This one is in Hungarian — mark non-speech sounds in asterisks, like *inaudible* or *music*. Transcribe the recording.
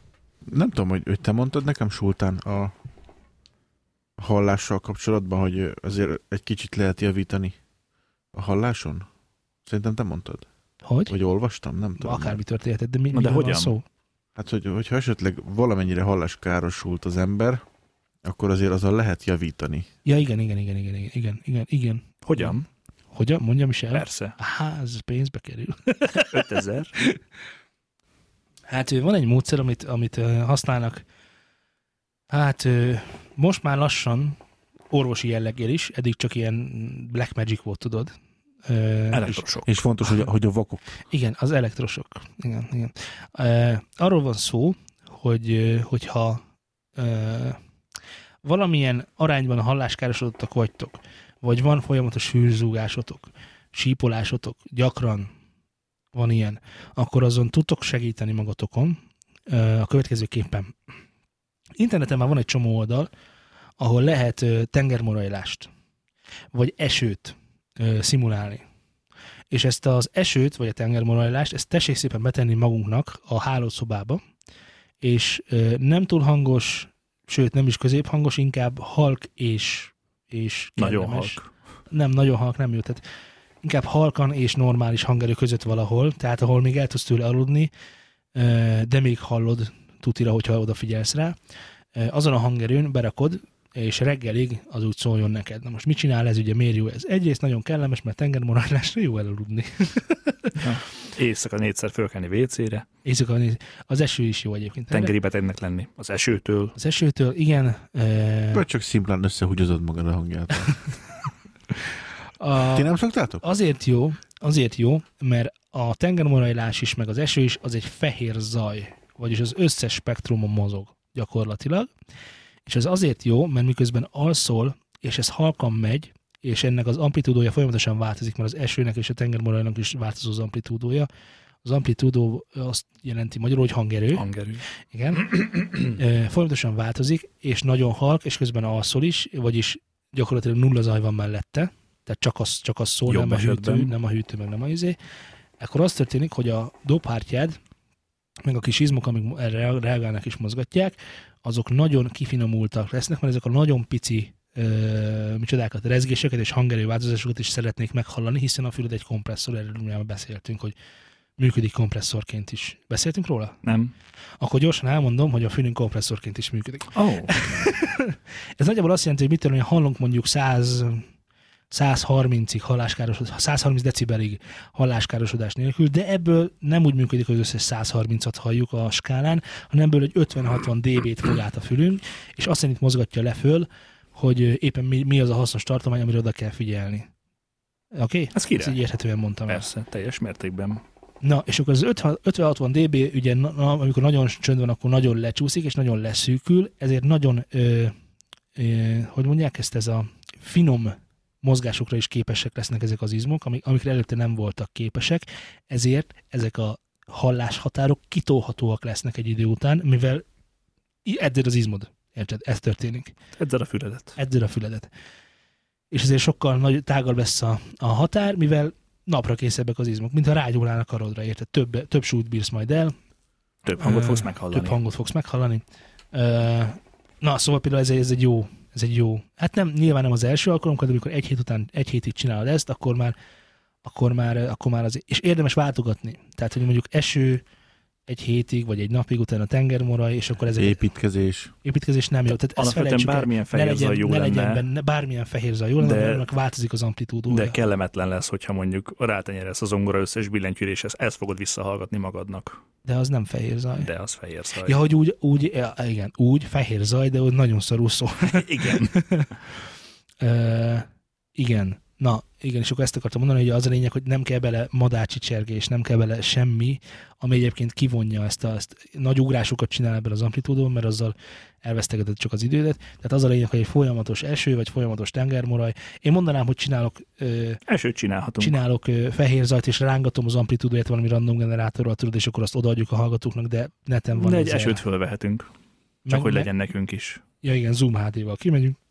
Nem tudom, hogy, hogy te mondtad nekem, Sultán, a hallással kapcsolatban, hogy ö, azért egy kicsit lehet javítani a halláson? Szerintem te mondtad. hogy? Vagy olvastam? Nem tudom. Akármi történhetett, de mi, Na, miről de van hogyan? szó? Hát, hogy, hogyha esetleg valamennyire halláskárosult az ember, akkor azért azzal lehet javítani. Ja, igen, igen, igen, igen, igen, igen, igen, igen. Hogyan? Hogyan? Mondjam is el. Persze. Á, ez pénzbe kerül. *laughs* 5000. Hát ö, van egy módszer, amit, amit ö, használnak. Hát ö, most már lassan orvosi jelleggel is, eddig csak ilyen black magic volt, tudod. Ö, és- Elektrosok. És fontos, hogy, a- hogy a vakok. Igen, az elektrosok. Igen, igen. Uh, arról van szó, hogy ö, hogyha uh, valamilyen arányban halláskárosodottak vagytok, vagy van folyamatos hűrzúgásotok, sípolásotok, gyakran van ilyen, akkor azon tudtok segíteni magatokon uh, a következőképpen. Interneten már van egy csomó oldal, ahol lehet uh, tengermorajlást, vagy esőt uh, szimulálni és ezt az esőt, vagy a tengermorajlást, ezt tessék szépen betenni magunknak a hálószobába, és ö, nem túl hangos, sőt nem is középhangos, inkább halk és, és Nagyon kellemes. halk. Nem, nagyon halk nem jó, tehát inkább halkan és normális hangerő között valahol, tehát ahol még el tudsz tőle aludni, ö, de még hallod tutira, hogyha odafigyelsz rá. Ö, Azon a hangerőn berakod, és reggelig az úgy szóljon neked. Na most mit csinál ez, ugye miért jó ez? Egyrészt nagyon kellemes, mert tengermaradásra jó elaludni. Éjszaka négyszer fölkelni WC-re. Éjszaka néz- az eső is jó egyébként. Tengeri betegnek lenni. Az esőtől. Az esőtől, igen. ö, Vagy csak szimplán összehúgyozod magad a hangját. *laughs* a- Ti nem szoktátok? Azért jó, azért jó, mert a tengermorajlás is, meg az eső is, az egy fehér zaj, vagyis az összes spektrumon mozog gyakorlatilag, és ez azért jó, mert miközben alszol, és ez halkan megy, és ennek az amplitúdója folyamatosan változik, mert az esőnek és a tengermorajnak is változó az amplitúdója. Az amplitúdó azt jelenti magyarul, hogy hangerő. Hangerű. Igen. *clears throat* Ö, Folyamatosan változik, és nagyon halk, és közben alszol is, vagyis gyakorlatilag nulla zaj van mellette, tehát csak az, csak az szól, Jobb nem a, hűtő, esetben. nem a hűtő, meg nem a izé. Akkor az történik, hogy a dobhártyád, meg a kis izmok, amik erre reagálnak és mozgatják, azok nagyon kifinomultak lesznek, mert ezek a nagyon pici ö, micsodákat, rezgéseket és hangerő változásokat is szeretnék meghallani, hiszen a füled egy kompresszor, erről már beszéltünk, hogy működik kompresszorként is. Beszéltünk róla? Nem? akkor gyorsan elmondom, hogy a fülünk kompresszorként is működik. Ó. Oh. Ez nagyjából azt jelenti, hogy mit tudom, én, hallunk mondjuk 100 130-ig halláskáros, 130 decibelig halláskárosodás nélkül, de ebből nem úgy működik, hogy az összes 130-at halljuk a skálán, hanem ebből egy 50-60 dB-t fog át a fülünk, és azt szerint mozgatja le föl, hogy ö, éppen mi, mi az a hasznos tartomány, amire oda kell figyelni. Oké? Okay? Ez Ezt így király. érthetően mondtam el. Persze, teljes mértékben. Na, és akkor az 50 50-60 dB, ugye, na, na, amikor nagyon csönd van, akkor nagyon lecsúszik, és nagyon leszűkül, ezért nagyon, ö, ö, hogy mondják ezt, ez a finom mozgásokra is képesek lesznek ezek az izmok, amik, amikre előtte nem voltak képesek, ezért ezek a halláshatárok kitolhatóak lesznek egy idő után, mivel i- edzed az izmod. Érted? Ez történik. Edzel a füledet. Edzed a füledet. És ezért sokkal nagy, tágabb lesz a, a határ, mivel napra készebbek az izmok, mintha rágyulnának karodra, érted? Több, több súlyt bírsz majd el, Több hangot Ö, fogsz meghallani. több hangot fogsz meghallani. Ö, Na, szóval például ez, egy- ez egy jó, ez egy jó. Hát nem, nyilván nem az első alkalom, de amikor egy hét után, egy hétig csinálod ezt, akkor már, akkor már, akkor már az, és érdemes váltogatni. Tehát, hogy mondjuk eső egy hétig, vagy egy napig utána tengermoraj, és akkor ez egy Építkezés. építkezés nem jó. Tehát ezt Alapvetően felejtsük el. bármilyen Ne fehér legyen, zaj jó ne legyen lenne, benne, bármilyen fehér zaj jó lenne, De- mert annak változik az amplitúdója. de kellemetlen lesz, hogyha mondjuk rátenyeresz az ongora összes billentyűréshez, ezt fogod visszahallgatni magadnak, de az nem fehér zaj. de az fehér zaj. Ja, hogy úgy, úgy, ja, igen, úgy, fehér zaj, de úgy nagyon szarul szó. *laughs* *laughs* Igen. Ö, igen. Na, igen, és akkor ezt akartam mondani, hogy az a lényeg, hogy nem kell bele madácsi csergés, nem kell bele semmi, ami egyébként kivonja ezt a ezt nagy ugrásokat csinál ebben az amplitúdón, mert azzal elvesztegeted csak az idődet. Tehát az a lényeg, hogy egy folyamatos eső, vagy folyamatos tengermoraj. Én mondanám, hogy csinálok ö, Esőt csinálhatunk. csinálok ö, fehér zajt, és rángatom az amplitúdóját valami random generátorral, tudod, és akkor azt odaadjuk a hallgatóknak, de neten van. de egy ez esőt el. fölvehetünk, csak Meg- hogy meg- legyen nekünk is. Ja igen, Zoom HD-val kimegyünk.